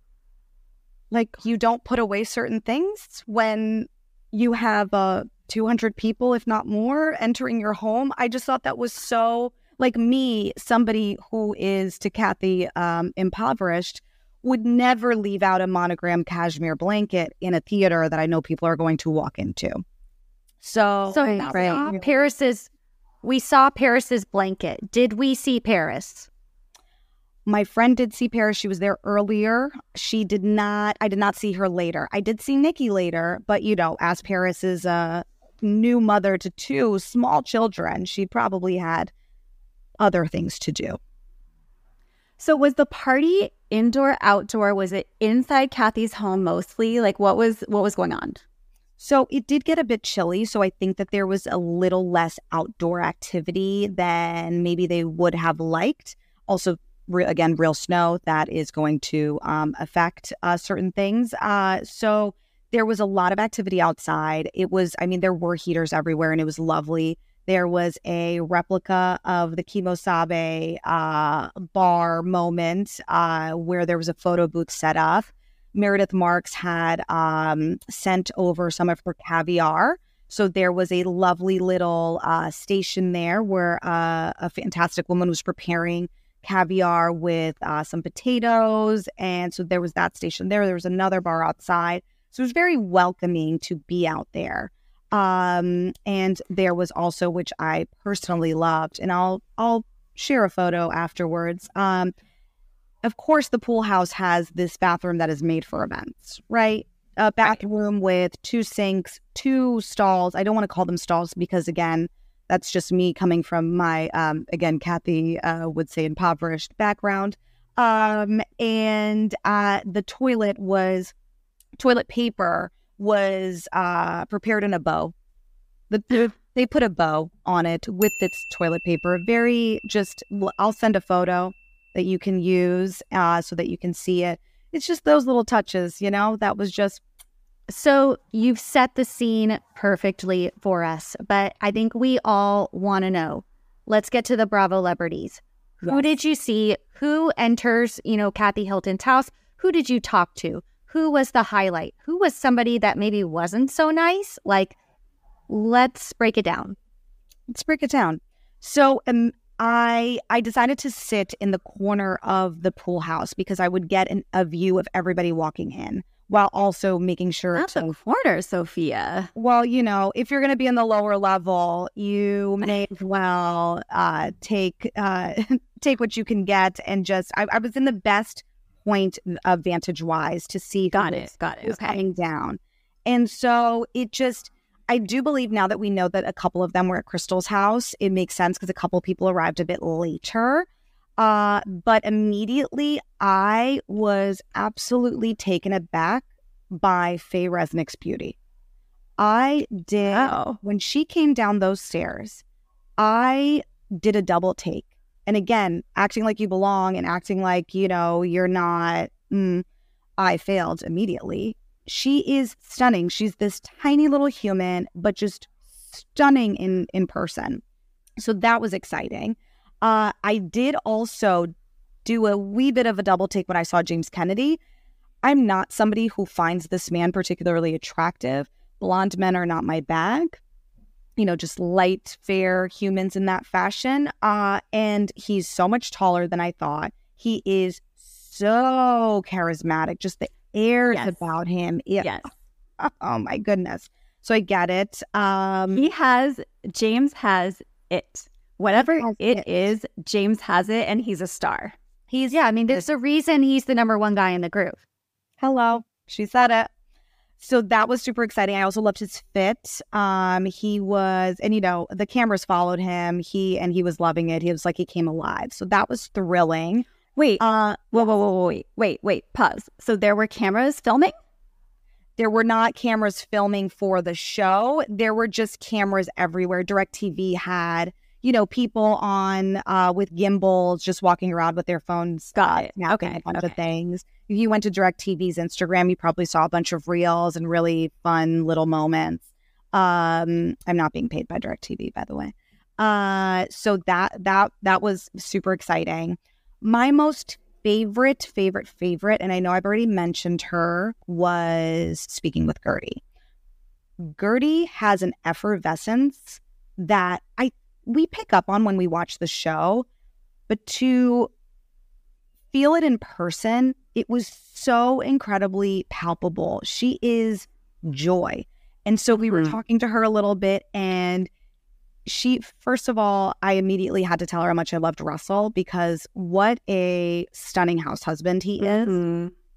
like, you don't put away certain things when you have uh, 200 people, if not more, entering your home. I just thought that was so, like, me, somebody who is, to Kathy, um, impoverished, would never leave out a monogram cashmere blanket in a theater that I know people are going to walk into. So, So Right, we right. saw Paris's we saw Paris's blanket. Did we see Paris? My friend did see Paris. She was there earlier. She did not, I did not see her later. I did see Nicky later, but you know, as Paris is a uh, new mother to two small children, she probably had other things to do. So was the party indoor outdoor? Was it inside Kathy's home mostly? Like what was what was going on? So it did get a bit chilly. So I think that there was a little less outdoor activity than maybe they would have liked. Also, re- again, real snow that is going to um, affect uh, certain things. Uh, so there was a lot of activity outside. It was, I mean, there were heaters everywhere and it was lovely. There was a replica of the Kemo Sabe uh, bar moment uh, where there was a photo booth set up. Meredith Marks had um, sent over some of her caviar. So there was a lovely little uh, station there where uh, a fantastic woman was preparing caviar with uh, some potatoes. And so there was that station there. There was another bar outside. So it was very welcoming to be out there. Um, and there was also, which I personally loved, and I'll I'll share a photo afterwards. Um, of course, the pool house has this bathroom that is made for events, right? A bathroom with two sinks, two stalls. I don't want to call them stalls because, again, that's just me coming from my, um, again, Kathy uh, would say impoverished background. Um, and uh, the toilet was, toilet paper was uh, prepared in a bow. The, they put a bow on it with its toilet paper. Very just, I'll send a photo that you can use uh, so that you can see it. It's just those little touches, you know, that was just. So you've set the scene perfectly for us, but I think we all want to know. Let's get to the Bravo celebrities. Yes. Who did you see? Who enters, you know, Kathy Hilton's house? Who did you talk to? Who was the highlight? Who was somebody that maybe wasn't so nice? Like, let's break it down. Let's break it down. So, um, I I decided to sit in the corner of the pool house because I would get an, a view of everybody walking in while also making sure Not to, the corner, Sofia. Well, you know, if you're going to be in the lower level, you may as well uh, take uh, take what you can get and just. I, I was in the best point of vantage wise to see. Got it. Got it. Okay. Coming down, and so it just I do believe now that we know that a couple of them were at Crystal's house, it makes sense because a couple of people arrived a bit later. Uh, but immediately I was absolutely taken aback by Faye Resnick's beauty. I did, wow. when she came down those stairs, I did a double take. And again, acting like you belong and acting like, you know, you're not, mm, I failed immediately she is stunning. She's this tiny little human, but just stunning in in person. So that was exciting. Uh, I did also do a wee bit of a double take when I saw James Kennedy. I'm not somebody who finds this man particularly attractive. Blonde men are not my bag. You know, just light, fair humans in that fashion. Uh, and he's so much taller than I thought. He is so charismatic. Just the airs yes. about him. It, yes. Oh my goodness. So I get it. Um, he has James has it. Whatever has it, it is, James has it, and he's a star. He's yeah. I mean, there's a reason he's the number one guy in the group. Hello, she said it. So that was super exciting. I also loved his fit. Um, he was, and you know, the cameras followed him. He and he was loving it. He was like he came alive. So that was thrilling. Wait, uh, whoa, whoa, whoa, wait, wait, wait, pause. So there were cameras filming? There were not cameras filming for the show. There were just cameras everywhere. DirecTV had, you know, people on uh, with gimbals just walking around with their phones. Got it. Okay. A bunch okay. of things. If you went to DirecTV's Instagram, you probably saw a bunch of reels and really fun little moments. Um, I'm not being paid by DirecTV, by the way. Uh, so that that that was super exciting. My most favorite, favorite, favorite, and I know I've already mentioned her, was speaking with Guerdy. Guerdy has an effervescence that I we pick up on when we watch the show, but to feel it in person, it was so incredibly palpable. She is joy. And so we were mm-hmm. talking to her a little bit and she first of all, I immediately had to tell her how much I loved Russell because what a stunning house husband he is. Mhm.